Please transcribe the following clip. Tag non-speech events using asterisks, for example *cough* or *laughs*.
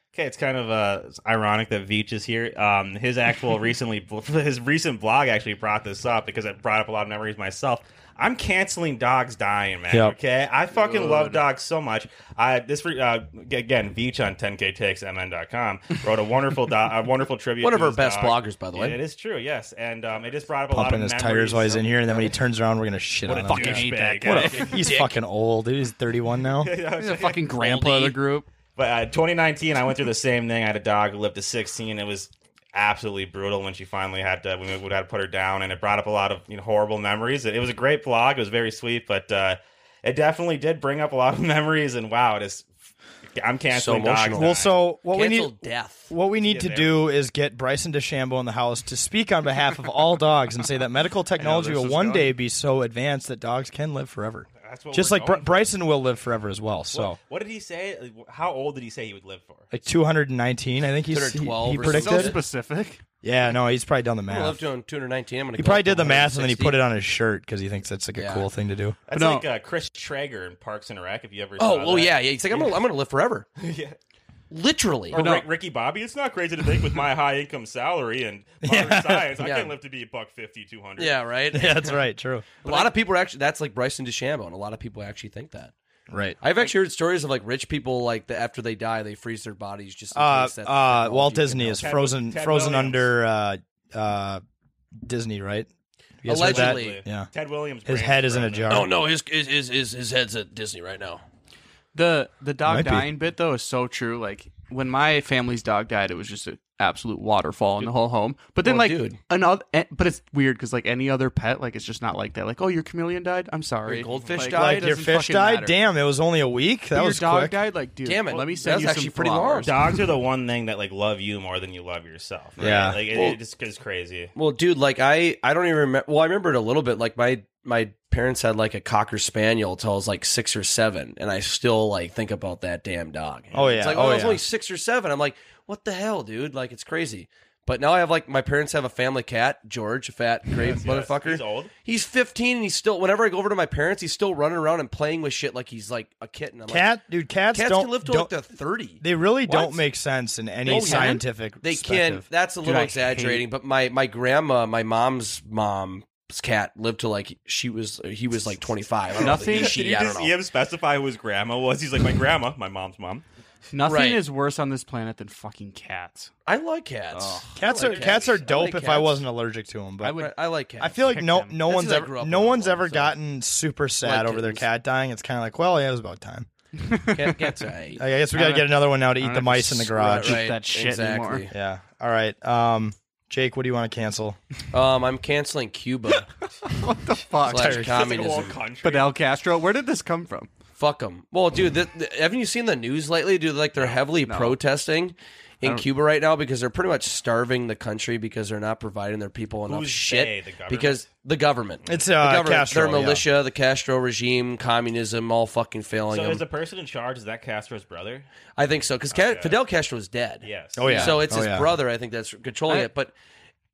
Okay, it's kind of uh, it's ironic that Veach is here. Um, *laughs* his actual recently, his recent blog actually brought this up because it brought up a lot of memories myself. I'm canceling dogs dying, man. Yep. Okay, I fucking love dogs so much. I this re- uh, g- again, Veach on 10ktakesmn.com wrote a wonderful, do- a wonderful tribute. One to of our his best dog. bloggers, by the way. It is true, yes, and um, it just brought up a Pumping lot of his memories. tires while he's in here, and then when he turns around, we're gonna shit What on a him. fucking hate that guy. What a, *laughs* he's fucking old. Dude, he's 31 now. He's a fucking grandpa of the group. But uh, 2019, I went through the same thing. I had a dog who lived to 16. It was absolutely brutal when she finally had to when we would have to put her down, and it brought up a lot of you know, horrible memories. It, it was a great blog. It was very sweet, but uh, it definitely did bring up a lot of *laughs* memories. And wow, it is. I'm canceling dogs. Well, so what we Cancel need death. What we need to do is get Bryson DeChambeau in the house to speak on behalf of all dogs and say that *laughs* medical technology this will is one going. day be so advanced that dogs can live forever. That's what Just we're like Br- going for. Bryson will live forever as well. So What, what did he say? Like, How old did he say he would live for? like 219, I think he's he, 212 he or So predicted. specific. Yeah, no, he's probably done the I love math. doing 219. I'm gonna. He go probably up did the to math and then he 160. put it on his shirt because he thinks that's like a Yeah. cool thing *laughs* to do. That's no. like uh, Chris Traeger in Parks and Rec. If you ever Oh, saw well, that. yeah, yeah. He's like, I'm gonna, I'm gonna live *laughs* forever. yeah. Literally. Or Rick, Ricky Bobby, it's not crazy to think with my *laughs* high income salary and modern science, I Yeah. can live to be a buck fifty, two hundred. Yeah, right. *laughs* Yeah, that's right. True. A lot of people are actually. That's like Bryson DeChambeau, and a lot of people actually think that. Right. I've actually heard stories of like rich people like the, after they die they freeze their bodies just. In Uh, case that uh, technology Walt can Disney help. is Ted- frozen Ted frozen Williams. under uh, uh, Disney, right? You guys heard that? Allegedly. Yeah. Ted Williams. His brains head is in a frozen. jar. Oh no, his his his, his, his head's at Disney right now. The the dog Might be. dying bit though is so true. Like when my family's dog died, it was just an absolute waterfall in the whole home. But then Well, like dude. another, eh, but it's weird because like any other pet, like it's just not like that. Like oh, your chameleon died. I'm sorry, Your goldfish Like, died? it Like your doesn't fish fucking died. matter. Damn, it was only a week. That your was dog quick. died. Like dude, Damn it, Let me that send was you actually some pretty flowers. Dogs are the one thing that like love you more than you love yourself. Right? Yeah. like it, Well- it just goes crazy. Well, dude, like I, I don't even remember. Well, I remember it a little bit. Like my, my parents had like a cocker spaniel till I was like six or seven, and I still like think about that damn dog. Oh, yeah. it's like Oh, oh, I was yeah. only six or seven. I'm like, what the hell, dude? Like it's crazy. But now I have like my parents have a family cat, George, a *laughs* fat gray yes. motherfucker. He's old. He's 15 and he's still. Whenever I go over to my parents, he's still running around and playing with shit like he's like a kitten. I'm Cat, dude, Like, cats, cats don't can live to like don't, the 30. They really What? don't make sense in any They can. scientific. They can. perspective. That's a Dude, little I exaggerating, but my my grandma, my mom's mom's cat lived to like she was she was like 25. I don't know, Nothing- he, Did she, Did you I don't just know. EM specify who his grandma was? He's like my grandma, my mom's mom. Nothing Right. is worse on this planet than fucking cats. I like cats. Cats I are like cats are I dope. like if I cats. wasn't allergic to them, but I would I like cats. I feel like pick no them. no That's one's what I ever grew up no with, one's though, ever so. gotten super Like sad over their kittens. cat dying. It's kind of like, well, yeah, it was about time. Cat- cats are right. I guess we got don't to get have- another one now to I eat don't the have to mice in the screw garage. Right. that shit exactly. Yeah. All right. Um, Jake, what do you want to cancel? Um, I'm canceling *laughs* Cuba. What the fuck? Slash Sorry. communism. Whole country. Fidel Castro. Where did this come from? Fuck them. Well, dude, th th- haven't you seen the news lately? Dude, like they're heavily protesting in Cuba right now because they're pretty much starving the country because they're not providing their people enough Who's shit. they, the government? because the government, It's, the uh, government, Castro, their yeah. militia, the Castro regime, communism, all fucking failing So them. is the person in charge is that Castro's brother? I think so because Fidel Castro is dead. Yes. Oh, yeah. So it's Oh, his yeah. brother. I think that's controlling I- it. But